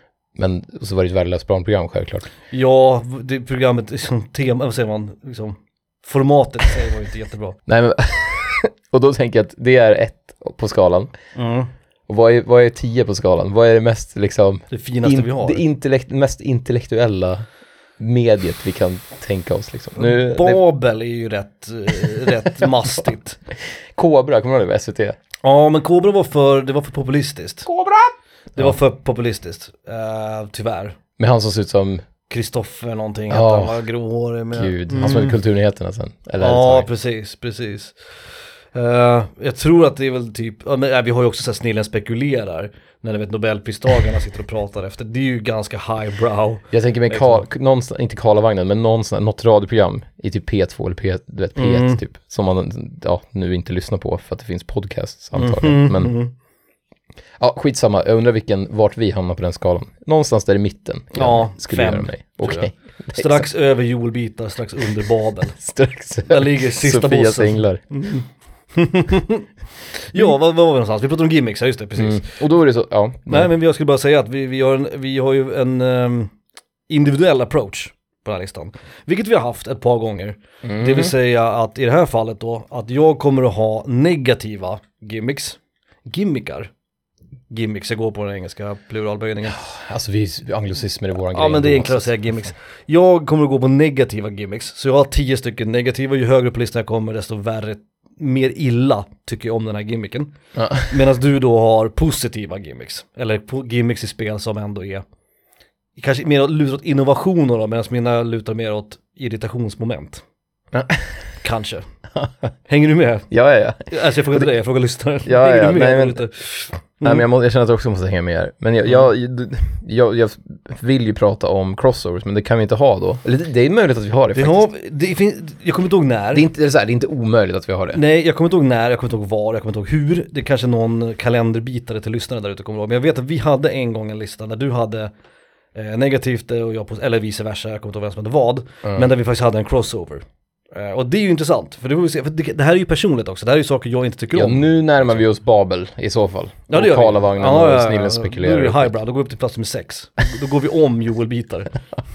Men och så var det ett värdelöst barnprogram självklart. Ja, det programmet, liksom, tema, vad säger man, liksom, formatet i sig var ju inte jättebra. Nej, men, och då tänker jag att det är ett på skalan. Mm. Och vad är, vad är tio på skalan? Vad är det mest liksom, Det finaste vi har. det intellekt, mest intellektuella mediet vi kan tänka oss liksom. Nu, det, Babel är ju rätt, eh, rätt mastigt. Kobra, kommer du ihåg det? SVT? Ja, men Kobra var för, det var för populistiskt. Kobra! Det var för populistiskt, eh, tyvärr. Med han som ser ut som Kristoffer någonting, Ja. att han var gråhårig med. Mm. gud, han som hade kulturnyheterna sen. Eller, Ja, sorry. precis, precis. Eh, jag tror att det är väl typ, ja, men, eh, vi har ju också så här snillen spekulerar, när ni vet Nobelpristagarna sitter och pratar efter, det är ju ganska highbrow. Jag tänker mig, Karl, någonstans, inte Karlavagnen, men någonstans, något radioprogram i typ P2 eller P, du vet, P1 Mm. typ, som man ja, nu inte lyssnar på för att det finns podcasts antagligen. Men Mhm. ja, skitsamma, jag undrar vilken, vart vi hamnar på den skalan. Någonstans där i mitten kan- Ja, skulle fem, göra mig. tror Okej. jag. Strax över jordbitar, strax under Babel. Strax. Där ligger sista Sofias bossen. änglar. Mm. Ja, vad, vad var vi någonstans? Vi pratade om gimmicks, ja just det, precis. Mm. Och då är det så, ja. Mm. Nej, men jag skulle bara säga att vi, vi, har, en, vi har ju en ehm, individuell approach på den här listan. Vilket vi har haft ett par gånger. Mm. Det vill säga att i det här fallet då, att jag kommer att ha negativa gimmicks. Gimmickar. Gimmicks, jag går på den engelska pluralböjningen. Alltså vi, anglicismer är våran Ja men det är enklare att säga gimmicks. Jag kommer att gå på negativa gimmicks, så jag har tio stycken negativa. Ju högre upp på listan jag kommer desto värre, mer illa tycker jag om den här gimmicken. Ja. Medan du då har positiva gimmicks, eller po- gimmicks i spel som ändå är kanske mer lutar åt innovationer då, medan mina lutar mer åt irritationsmoment. Ja. Kanske. Hänger du med? Ja, ja, ja. Alltså jag frågar inte dig, jag frågar lyssnaren. Ja, Hänger ja, du med? nej, men- Lite? Mm. Nej, men jag, må, jag känner att jag också måste hänga med här. Men jag, jag, jag, jag vill ju prata om crossovers, men det kan vi inte ha då. Eller det, det är möjligt att vi har det, Vi faktiskt. har, det finns, jag kommer inte ihåg när. Det, är inte, eller så här, det är inte omöjligt att vi har det. Nej, jag kommer inte ihåg när, jag kommer inte ihåg var, jag kommer inte ihåg hur. Det är kanske någon kalenderbitare till lyssnarna där ute kommer ihåg. Men jag vet att vi hade en gång en lista där du hade eh, negativt eh, och jag på, eller vice versa, jag kommer inte ihåg vem som hade vad. Men där vi faktiskt hade en crossover. Eh, och det är ju intressant, för det, får vi se, för det, det här är ju personligt också, det här är ju saker jag inte tycker Ja, om. nu närmar vi oss Babel i så fall. Ja, det gör vi. och Karlavagnen Ja, ja, ja. och snillen Då är det spekulerar. highbrow, då går vi upp till plats nummer sex. Då går vi om Joel-bitar.